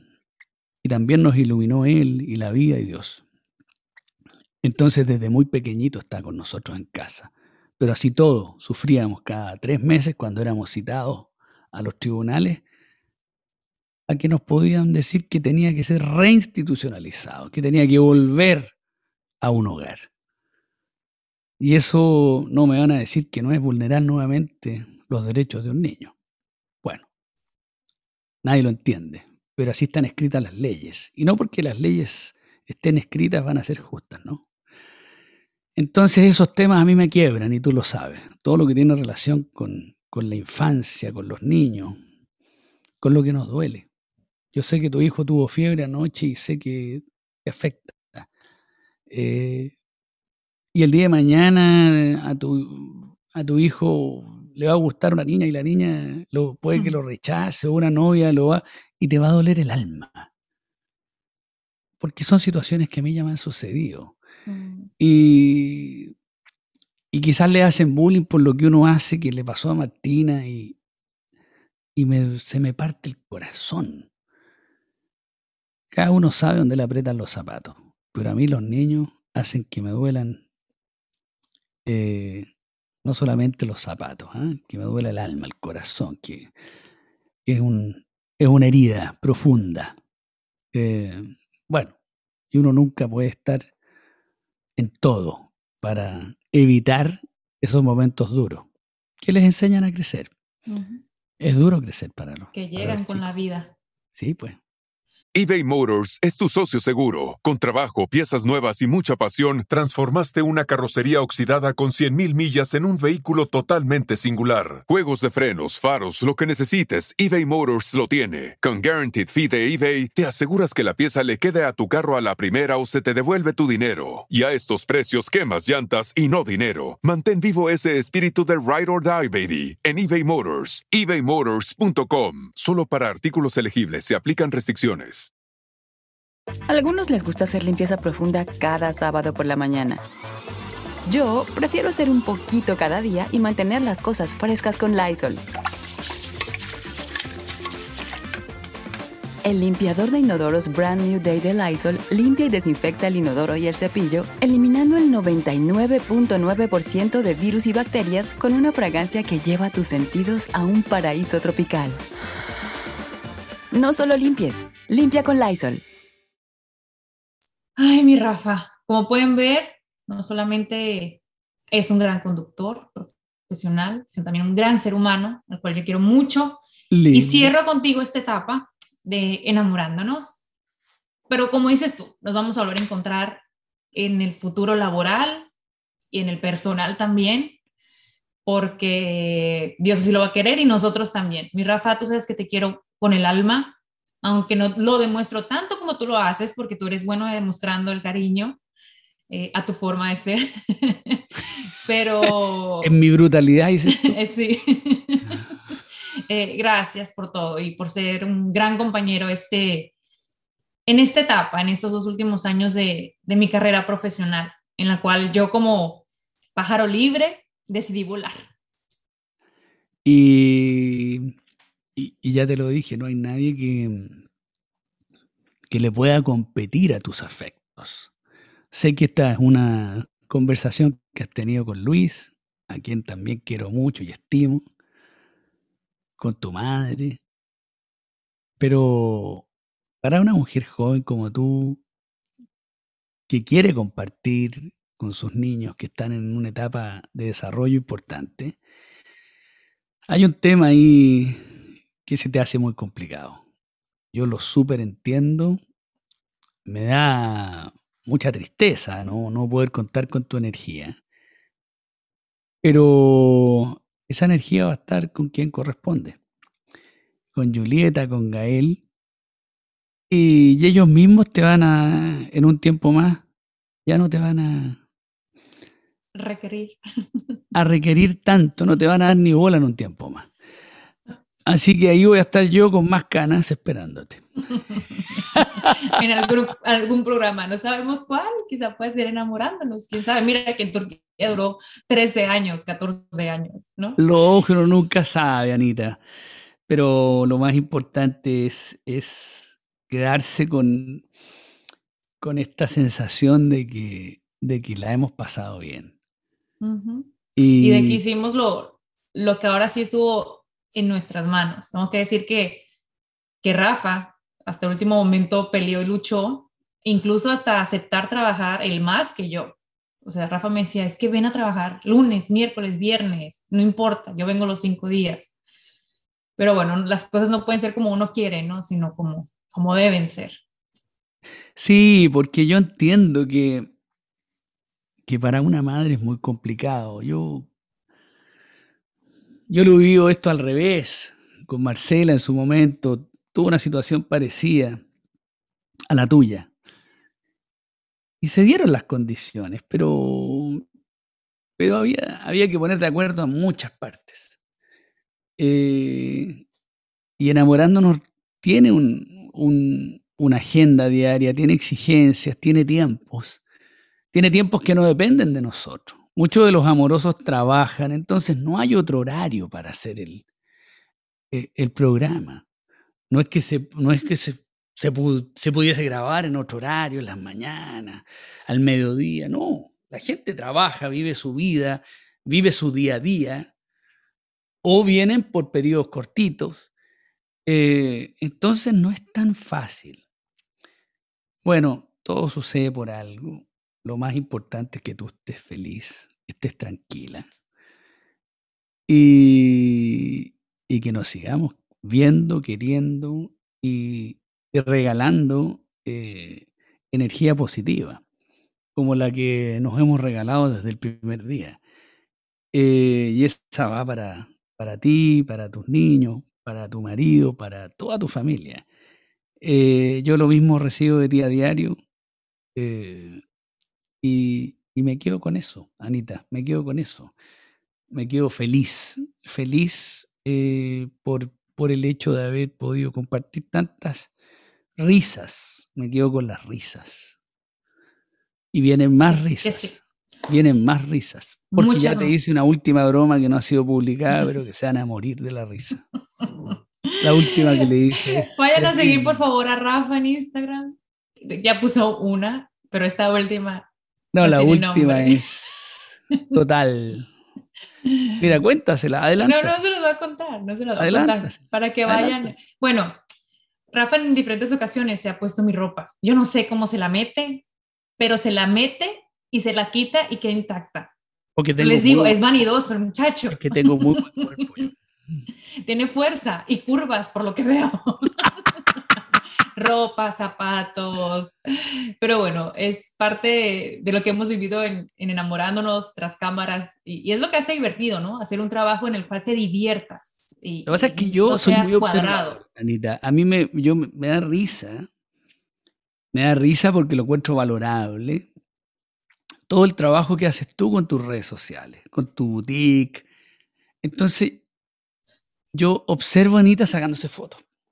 y también nos iluminó Él y la vida y Dios. Entonces desde muy pequeñito está con nosotros en casa. Pero así todo, sufríamos cada tres meses cuando éramos citados a los tribunales a que nos podían decir que tenía que ser reinstitucionalizado, que tenía que volver a un hogar. Y eso no me van a decir que no es vulnerar nuevamente los derechos de un niño. Bueno, nadie lo entiende, pero así están escritas las leyes. Y no porque las leyes estén escritas van a ser justas, ¿no? Entonces esos temas a mí me quiebran y tú lo sabes. Todo lo que tiene relación con, con la infancia, con los niños, con lo que nos duele. Yo sé que tu hijo tuvo fiebre anoche y sé que te afecta. Eh, y el día de mañana a tu, a tu hijo le va a gustar una niña y la niña lo, puede que lo rechace o una novia lo va y te va a doler el alma. Porque son situaciones que a mí ya me han sucedido. Mm. Y, y quizás le hacen bullying por lo que uno hace, que le pasó a Martina y, y se me parte el corazón. Cada uno sabe dónde le aprietan los zapatos, pero a mí los niños hacen que me duelan eh, no solamente los zapatos, ¿ah? que me duela el alma, el corazón, que, es, un, es una herida profunda. Eh, bueno, y uno nunca puede estar en todo para evitar esos momentos duros que les enseñan a crecer. Es duro crecer para los que llegan con la vida. Sí, pues eBay Motors es tu socio seguro. Con trabajo, piezas nuevas y mucha pasión, transformaste una carrocería oxidada con 100.000 millas en un vehículo totalmente singular. Juegos de frenos, faros, lo que necesites, eBay Motors lo tiene. Con Guaranteed Fee de eBay, te aseguras que la pieza le quede a tu carro a la primera o se te devuelve tu dinero. Y a estos precios, quemas llantas y no dinero. Mantén vivo ese espíritu de Ride or Die, baby, en eBay Motors. ebaymotors.com. Solo para artículos elegibles se aplican restricciones. Algunos les gusta hacer limpieza profunda cada sábado por la mañana. Yo prefiero hacer un poquito cada día y mantener las cosas frescas con Lysol. El limpiador de inodoros Brand New Day de Lysol limpia y desinfecta el inodoro y el cepillo, eliminando el 99.9% de virus y bacterias con una fragancia que lleva tus sentidos a un paraíso tropical. No solo limpies, limpia con Lysol. Ay, mi Rafa, como pueden ver, no solamente es un gran conductor profesional, sino también un gran ser humano, al cual yo quiero mucho. Y cierro contigo esta etapa de enamorándonos. Pero como dices tú, nos vamos a volver a encontrar en el futuro laboral y en el personal también, porque Dios sí lo va a querer y nosotros también. Mi Rafa, tú sabes que te quiero con el alma, aunque no lo demuestro tanto como tú lo haces, porque tú eres bueno demostrando el cariño eh, a tu forma de ser, pero... en mi brutalidad, sí. Eh, gracias por todo y por ser un gran compañero este, en esta etapa, en estos dos últimos años de, de mi carrera profesional, en la cual yo como pájaro libre decidí volar. Y y, ya te lo dije, no hay nadie que, que le pueda competir a tus afectos. Sé que esta es una conversación que has tenido con Luis, a quien también quiero mucho y estimo, con tu madre, pero para una mujer joven como tú, que quiere compartir con sus niños que están en una etapa de desarrollo importante, hay un tema ahí que se te hace muy complicado. Yo lo súper entiendo. Me da mucha tristeza ¿no? no poder contar con tu energía. Pero esa energía va a estar con quien corresponde. Con Julieta, con Gael. Y, ellos mismos te van a, en un tiempo más, ya no te van a... Requerir. A requerir tanto, no te van a dar ni bola en un tiempo más. Así que ahí voy a estar yo con más canas esperándote. en algún, algún, programa, no sabemos cuál, quizá puede ser enamorándonos, quién sabe. Mira que en Turquía duró 13 años, 14 años, ¿no? Lo uno nunca sabe, Anita. Pero lo más importante es, es quedarse con, con esta sensación de que, de que la hemos pasado bien. y, de que hicimos lo, lo que ahora sí estuvo en nuestras manos. Tengo que decir que, que Rafa hasta el último momento peleó y luchó, incluso hasta aceptar trabajar el más que yo. O sea, Rafa me decía, es que ven a trabajar lunes, miércoles, viernes, no importa, yo vengo los cinco días. Pero bueno, las cosas no pueden ser como uno quiere, ¿no? Sino como, como deben ser. Sí, porque yo entiendo que, que para una madre es muy complicado. Yo, yo lo vivo esto al revés. Con Marcela en su momento tuvo una situación parecida a la tuya. Y se dieron las condiciones, pero, pero había, había que poner de acuerdo a muchas partes. Eh, y enamorándonos tiene una agenda diaria, tiene exigencias, tiene tiempos. Tiene tiempos que no dependen de nosotros. Muchos de los amorosos trabajan, entonces no hay otro horario para hacer el, eh, el, programa. No es que se, no es que se se, pudiese grabar en otro horario, en las mañanas, al mediodía. No, la gente trabaja, vive su vida, vive su día a día, o vienen por periodos cortitos. Eh, entonces no es tan fácil. Bueno, todo sucede por algo. Lo más importante es que tú estés feliz, estés tranquila. Y, y que nos sigamos viendo, queriendo y, regalando eh, energía positiva, como la que nos hemos regalado desde el primer día. Eh, y esa va para, para ti, para tus niños, para tu marido, para toda tu familia. Eh, yo lo mismo recibo de ti a diario y, y, me quedo con eso, Anita, me quedo con eso. Me quedo feliz, feliz por, por el hecho de haber podido compartir tantas risas. Me quedo con las risas. Y vienen más risas. Vienen más risas. Porque ya te hice una última broma que no ha sido publicada, pero que se van a morir de la risa. La última que le hice. Vayan a seguir, por favor, a Rafa en Instagram. Ya puso una, pero esta última. No, la última es total. Mira, cuéntasela, adelante. No, no se los voy a contar, no se los voy a contar. Para que vayan. Bueno, Rafa en diferentes ocasiones se ha puesto mi ropa. Yo no sé cómo se la mete, pero se la mete y se la quita y queda intacta. Porque Les digo, es vanidoso el muchacho. Es que tengo muy buen cuerpo. Tiene fuerza y curvas, por lo que veo. ropa, zapatos. Pero bueno, es parte de lo que hemos vivido en, enamorándonos tras cámaras y, es lo que hace divertido, ¿no? Hacer un trabajo en el cual te diviertas. Y, lo que pasa es que yo soy muy observador, Anita. A mí me, yo, me da risa, me da risa porque lo encuentro valorable. Todo el trabajo que haces tú con tus redes sociales, con tu boutique. Entonces, yo observo a Anita sacándose fotos.